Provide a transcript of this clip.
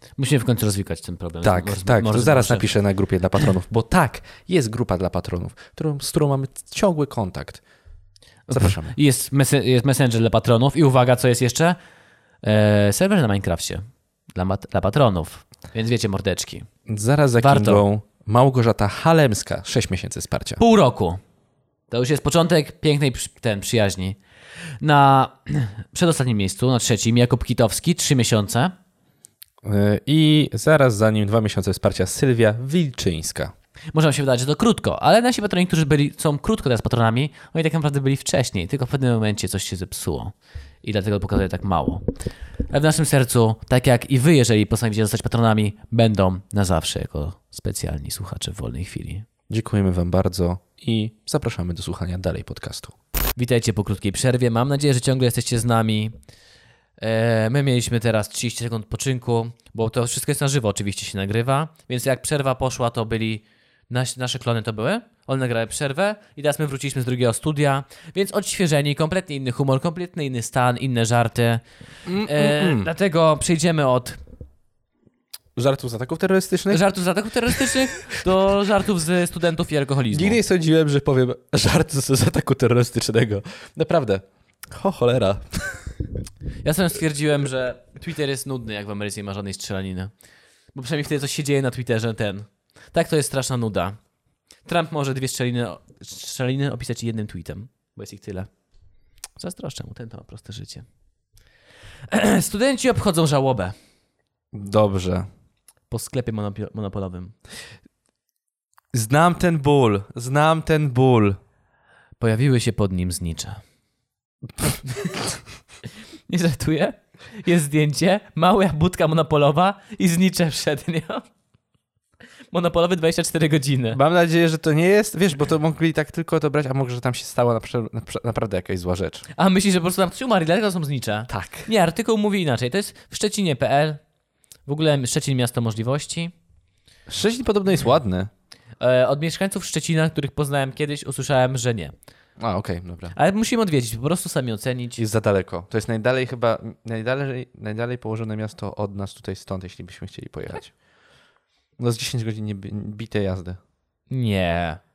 Musimy w końcu rozwikać ten problem. Tak, Mor- tak, mor- to zaraz mor- napiszę na grupie dla patronów, bo tak, jest grupa dla patronów, którą, z którą mamy ciągły kontakt. Zapraszamy. Jest, messe- jest Messenger dla patronów i uwaga, co jest jeszcze? E, serwer na Minecrafcie dla, mat- dla patronów. Więc wiecie, mordeczki. Zaraz za Warto. Kingą Małgorzata Halemska, 6 miesięcy wsparcia. Pół roku. To już jest początek pięknej przy, ten, przyjaźni. Na przedostatnim miejscu, na trzecim, Jakub Kitowski, trzy miesiące. Y, I zaraz za nim 2 miesiące wsparcia Sylwia Wilczyńska. Może wam się wydawać, że to krótko, ale nasi patroni, którzy byli, są krótko teraz patronami, oni tak naprawdę byli wcześniej, tylko w pewnym momencie coś się zepsuło. I dlatego pokazuje tak mało. Ale w naszym sercu, tak jak i wy, jeżeli postanowicie zostać patronami, będą na zawsze jako specjalni słuchacze w wolnej chwili. Dziękujemy Wam bardzo i zapraszamy do słuchania dalej podcastu. Witajcie po krótkiej przerwie. Mam nadzieję, że ciągle jesteście z nami. E, My mieliśmy teraz 30 sekund odpoczynku, bo to wszystko jest na żywo, oczywiście się nagrywa. Więc jak przerwa poszła, to byli nasi, nasze klony to były. One nagrały przerwę i teraz my wróciliśmy z drugiego studia, więc odświeżeni, kompletnie inny humor, kompletnie inny stan, inne żarty. Mm, E, dlatego przejdziemy od Żartów z ataków terrorystycznych? żartów z ataków terrorystycznych do żartów ze studentów i alkoholizmu. Nigdy nie sądziłem, że powiem żart z, z ataku terrorystycznego. Naprawdę. Ho, cholera. Ja sam stwierdziłem, że Twitter jest nudny, jak w Ameryce nie ma żadnej strzelaniny. Bo przynajmniej wtedy coś się dzieje na Twitterze, ten. Tak to jest straszna nuda. Trump może dwie strzeliny, strzeliny opisać jednym tweetem, bo jest ich tyle. Zazdroszczę mu, ten to ma proste życie. Studenci obchodzą żałobę Dobrze. po sklepie monopio- monopolowym. Znam ten ból, znam ten ból. Pojawiły się pod nim znicze. nie żartuję? Jest zdjęcie, mała budka monopolowa i znicze przed nią. Monopolowy 24 godziny. Mam nadzieję, że to nie jest, wiesz, bo to mogli tak tylko to brać, a może że tam się stała na, prze- na, prze- naprawdę jakaś zła rzecz. A myślisz, że po prostu tam ktoś umarł i dlatego są znicze? Tak. Nie, artykuł mówi inaczej. To jest w Szczecinie.pl. W ogóle Szczecin miasto możliwości. Szczecin podobno jest ładny. E, od mieszkańców Szczecina, których poznałem kiedyś, usłyszałem, że nie. A, okej, dobra. Ale musimy odwiedzić, po prostu sami ocenić. Jest za daleko. To jest najdalej chyba, najdalej, najdalej położone miasto od nas tutaj stąd, jeśli byśmy chcieli pojechać. No z 10 godzin nie bi- bite jazdy. Nie.